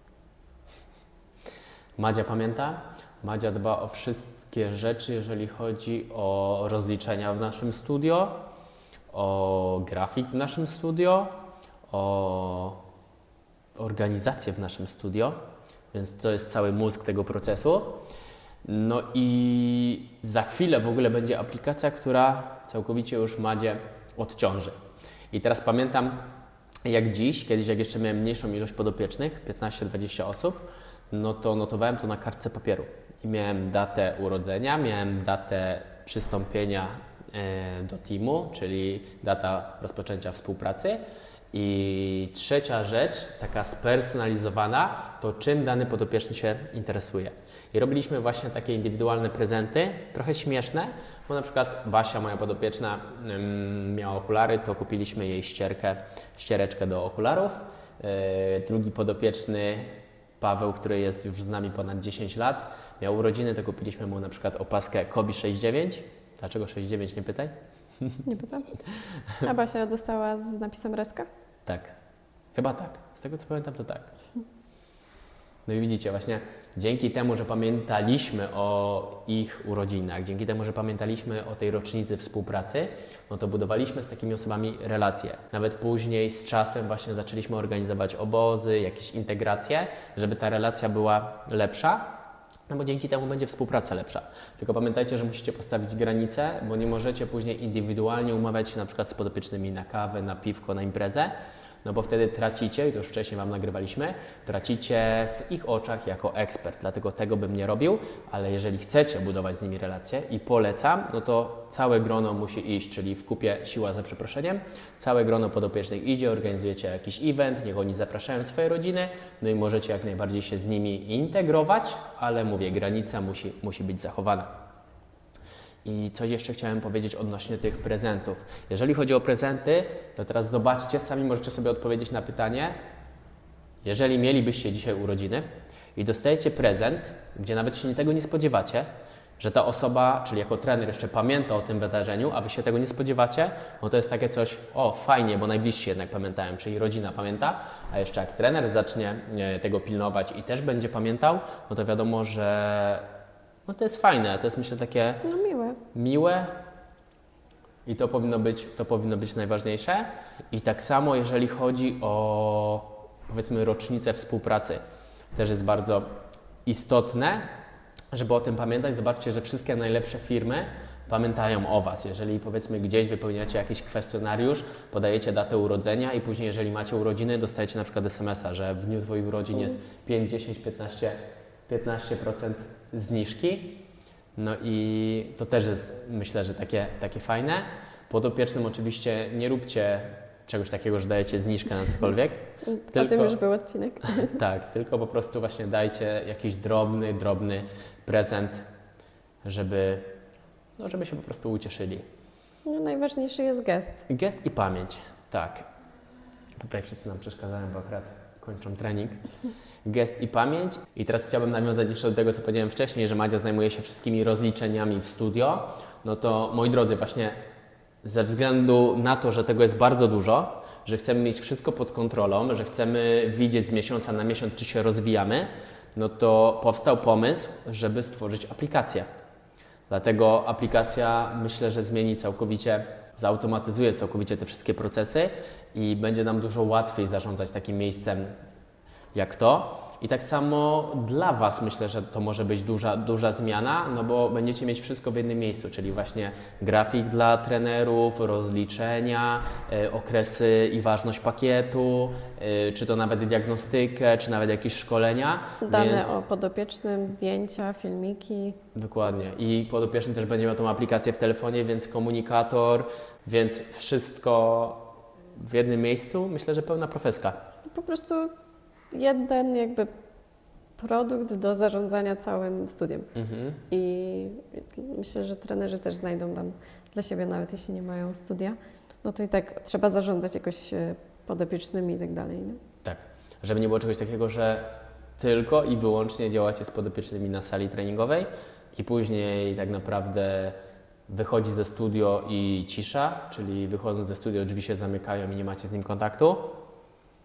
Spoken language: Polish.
Madzia pamięta? Madzia dba o wszystkie rzeczy, jeżeli chodzi o rozliczenia w naszym studio, o grafik w naszym studio, o organizację w naszym studio, więc to jest cały mózg tego procesu. No i za chwilę w ogóle będzie aplikacja, która całkowicie już Madzie odciąży. I teraz pamiętam, jak dziś, kiedyś jak jeszcze miałem mniejszą ilość podopiecznych, 15-20 osób, no to notowałem to na kartce papieru. I miałem datę urodzenia, miałem datę przystąpienia e, do teamu, czyli data rozpoczęcia współpracy. I trzecia rzecz, taka spersonalizowana, to czym dany podopieczny się interesuje. I robiliśmy właśnie takie indywidualne prezenty, trochę śmieszne, bo na przykład Basia, moja podopieczna, miała okulary, to kupiliśmy jej ścierkę, ściereczkę do okularów. Yy, drugi podopieczny, Paweł, który jest już z nami ponad 10 lat, miał urodziny, to kupiliśmy mu na przykład opaskę Kobi 69. Dlaczego 69, nie pytaj? Nie pytam. A Basia dostała z napisem Reska? Tak. Chyba tak. Z tego co pamiętam, to tak. No i widzicie, właśnie dzięki temu, że pamiętaliśmy o ich urodzinach, dzięki temu, że pamiętaliśmy o tej rocznicy współpracy, no to budowaliśmy z takimi osobami relacje. Nawet później z czasem właśnie zaczęliśmy organizować obozy, jakieś integracje, żeby ta relacja była lepsza. No bo dzięki temu będzie współpraca lepsza. Tylko pamiętajcie, że musicie postawić granice, bo nie możecie później indywidualnie umawiać się na przykład z podopiecznymi na kawę, na piwko, na imprezę, no bo wtedy tracicie, i to już wcześniej Wam nagrywaliśmy, tracicie w ich oczach jako ekspert, dlatego tego bym nie robił, ale jeżeli chcecie budować z nimi relacje i polecam, no to całe grono musi iść, czyli w kupie siła za przeproszeniem, całe grono podopiecznych idzie, organizujecie jakiś event, niech oni zapraszają swoje rodziny, no i możecie jak najbardziej się z nimi integrować, ale mówię, granica musi, musi być zachowana. I coś jeszcze chciałem powiedzieć odnośnie tych prezentów. Jeżeli chodzi o prezenty, to teraz zobaczcie, sami możecie sobie odpowiedzieć na pytanie. Jeżeli mielibyście dzisiaj urodziny i dostajecie prezent, gdzie nawet się tego nie spodziewacie, że ta osoba, czyli jako trener jeszcze pamięta o tym wydarzeniu, a wy się tego nie spodziewacie, no to jest takie coś, o fajnie, bo najbliżsi jednak pamiętają, czyli rodzina pamięta, a jeszcze jak trener zacznie e, tego pilnować i też będzie pamiętał, no to wiadomo, że no to jest fajne, to jest myślę takie No miłe. miłe i to powinno być, to powinno być najważniejsze. I tak samo jeżeli chodzi o powiedzmy rocznicę współpracy, też jest bardzo istotne, żeby o tym pamiętać. Zobaczcie, że wszystkie najlepsze firmy pamiętają o Was. Jeżeli powiedzmy gdzieś wypełniacie jakiś kwestionariusz, podajecie datę urodzenia i później jeżeli macie urodziny, dostajecie na przykład SMS-a, że w dniu Twoich urodzin jest 5, 10, 15, 15% zniżki. No i to też jest, myślę, że takie, takie fajne. Podopiecznym oczywiście nie róbcie czegoś takiego, że dajecie zniżkę na cokolwiek. O Tylko- tym już był odcinek. tak, tylko po prostu właśnie dajcie jakiś drobny, drobny prezent, żeby, no, żeby się po prostu ucieszyli. No, najważniejszy jest gest. Gest i pamięć, tak. Tutaj wszyscy nam przeszkadzają, bo akurat kończą trening. Gest i pamięć. I teraz chciałbym nawiązać jeszcze do tego, co powiedziałem wcześniej, że Madzia zajmuje się wszystkimi rozliczeniami w studio. No to moi drodzy, właśnie ze względu na to, że tego jest bardzo dużo, że chcemy mieć wszystko pod kontrolą, że chcemy widzieć z miesiąca na miesiąc, czy się rozwijamy, no to powstał pomysł, żeby stworzyć aplikację. Dlatego aplikacja myślę, że zmieni całkowicie, zautomatyzuje całkowicie te wszystkie procesy i będzie nam dużo łatwiej zarządzać takim miejscem jak to. I tak samo dla Was myślę, że to może być duża, duża zmiana, no bo będziecie mieć wszystko w jednym miejscu, czyli właśnie grafik dla trenerów, rozliczenia, e, okresy i ważność pakietu, e, czy to nawet diagnostykę, czy nawet jakieś szkolenia. Dane więc... o podopiecznym, zdjęcia, filmiki. Dokładnie. I podopieczny też będzie miał tą aplikację w telefonie, więc komunikator, więc wszystko w jednym miejscu. Myślę, że pełna profeska. Po prostu jeden jakby produkt do zarządzania całym studiem. Mhm. I myślę, że trenerzy też znajdą tam dla siebie, nawet jeśli nie mają studia, no to i tak trzeba zarządzać jakoś e, podopiecznymi i tak dalej. Nie? Tak. Żeby nie było czegoś takiego, że tylko i wyłącznie działacie z podopiecznymi na sali treningowej i później tak naprawdę wychodzi ze studio i cisza, czyli wychodząc ze studio drzwi się zamykają i nie macie z nim kontaktu,